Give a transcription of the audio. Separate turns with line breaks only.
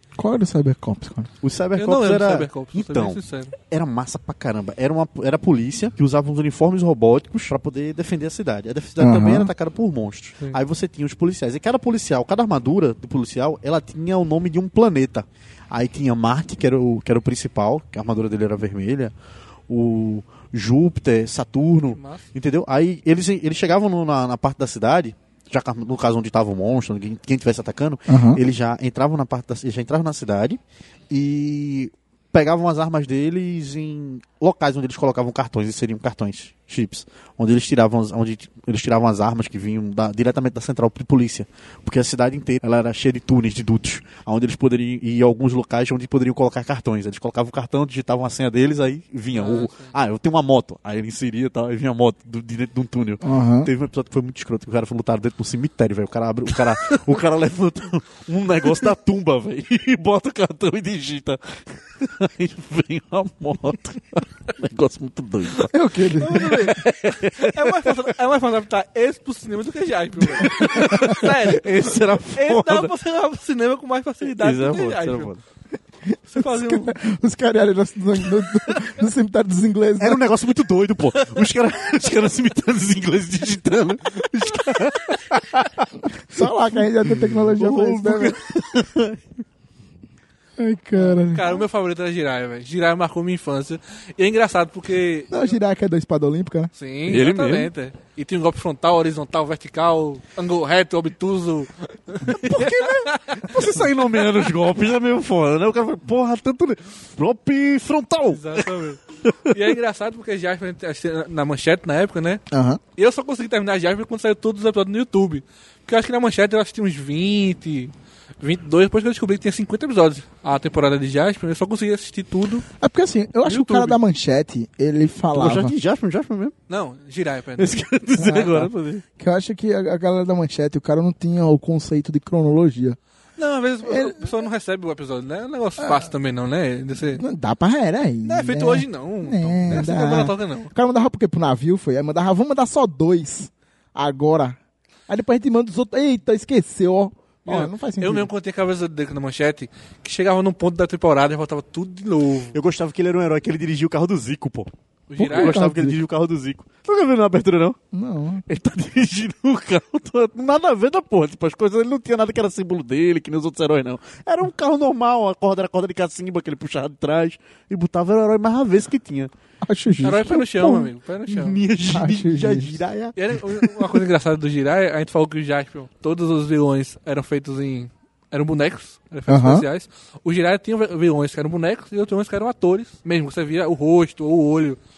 Qual era o Cybercops, cara?
Os
eu não
Cybercops
lembro
era.
do Cybercops, pra ser bem
então,
sincero.
era massa pra caramba. Era, uma, era a polícia que usava uns uniformes robóticos pra poder defender a cidade. A cidade
Aham.
também era atacada por monstros.
Sim.
Aí você tinha os policiais. E cada policial, cada armadura do policial, ela tinha o nome de um planeta. Aí tinha Marte, que era o, que era o principal, que a armadura dele era vermelha. O Júpiter, Saturno.
Massa.
Entendeu? Aí eles, eles chegavam no- na, na parte da cidade, já ca- no caso onde estava o monstro, quem quem estivesse atacando,
Aham.
eles já entravam na parte da, eles já entravam na cidade e pegavam as armas deles em locais onde eles colocavam cartões, inseriam cartões, chips, onde eles tiravam as, onde t- eles tiravam as armas que vinham da- diretamente da central de polícia, porque a cidade inteira ela era cheia de túneis, de dutos, onde eles poderiam ir a alguns locais onde poderiam colocar cartões. Eles colocavam o cartão, digitavam a senha deles, aí vinha o ah, eu tenho uma moto, aí ele inseria e tal, aí vinha a moto do, de dentro de um túnel.
Aham.
Teve um episódio que foi muito escroto, que o cara foi lutar dentro de um cemitério, velho. O cara abre, o cara, o cara levanta um negócio da tumba, velho, e bota o cartão e digita. Aí vem a moto. negócio muito doido. cara.
É o que ele.
É mais fácil, é mais fácil adaptar esse pro cinema do que Jaspion, velho. Sério.
Esse era
Esse dava
foda.
pra você levar pro cinema com mais facilidade
Esse era
do que
é foda, esse era
Jaspion.
foda.
Você fazia um...
Os caras eram no, no, no- no cemitério dos ingleses.
Era um negócio muito doido, pô. Os caras os cara imitando os ingleses digitando. Os caras
Só lá que a gente já tem tecnologia pra isso, né, velho? Ai, cara.
Cara, o meu favorito era Jiraiya, velho. Jiraiya marcou minha infância. E é engraçado porque...
Não, girar que é da espada olímpica, né?
Sim,
Ele
exatamente. E tem um golpe frontal, horizontal, vertical, ângulo reto, obtuso.
você sair nomeando os golpes é meio foda, né? O cara fala, porra, tanto. Golpe frontal.
Exatamente. e é engraçado porque Jasper acho que na manchete na época, né?
Aham.
E eu só consegui terminar Jasper quando saiu todos os episódios no YouTube. Porque eu acho que na manchete eu assisti uns 20, 22, depois que eu descobri que tinha 50 episódios a temporada de Jasper, eu só consegui assistir tudo.
É porque assim, eu acho que o
YouTube.
cara da manchete, ele falava.
Gostava de Jasper, Jasper mesmo.
Não, Jiraiya, perdão.
Esse cara dizer
Ah,
agora.
tá. Que eu acho que a, a galera da manchete, o cara não tinha o conceito de cronologia.
Não, às vezes
Ele-
a pessoa não recebe o episódio, né? É um negócio fácil também não, né? Desse...
Não dá pra era aí.
Não é feito hoje não.
É,
Tom. Não é assim que a
dá.
bola toca não.
O cara mandava porque pro navio, foi? Aí mandava, vamos mandar só dois. Agora. Aí depois a gente manda os outros. Eita, esqueceu, ó. Ó,
Olha,
não faz sentido.
Eu mesmo quando tinha cabeça de Deco na manchete, que chegava num ponto da temporada e voltava tudo de novo.
Eu gostava que ele era um herói, que ele dirigia o carro do Zico, pô.
O
que
Eu
Jiraiya,
gostava que ele tá dirigia o carro do Zico. Não tá vendo na abertura, não?
Não.
Ele tá dirigindo o carro, do- nada a ver da porra. Tipo, as coisas, ele não tinha nada que era símbolo dele, que nem os outros heróis, não. Era um carro normal, a corda era corda de cacimba, que ele puxava de trás e botava era o herói mais avesso que tinha.
Acho justo.
herói pé no chão, amigo, pé no chão.
Ninja,
Acho
ninja
justo.
Jiraiya.
E era uma coisa engraçada do Jiraiya, a gente falou que o Jaspion, todos os vilões eram feitos em... Eram bonecos, eram efeitos
Aham.
especiais. O Jiraiya tinha vi- vilões que eram bonecos e outros vilões que eram atores. Mesmo, você via o rosto ou o olho.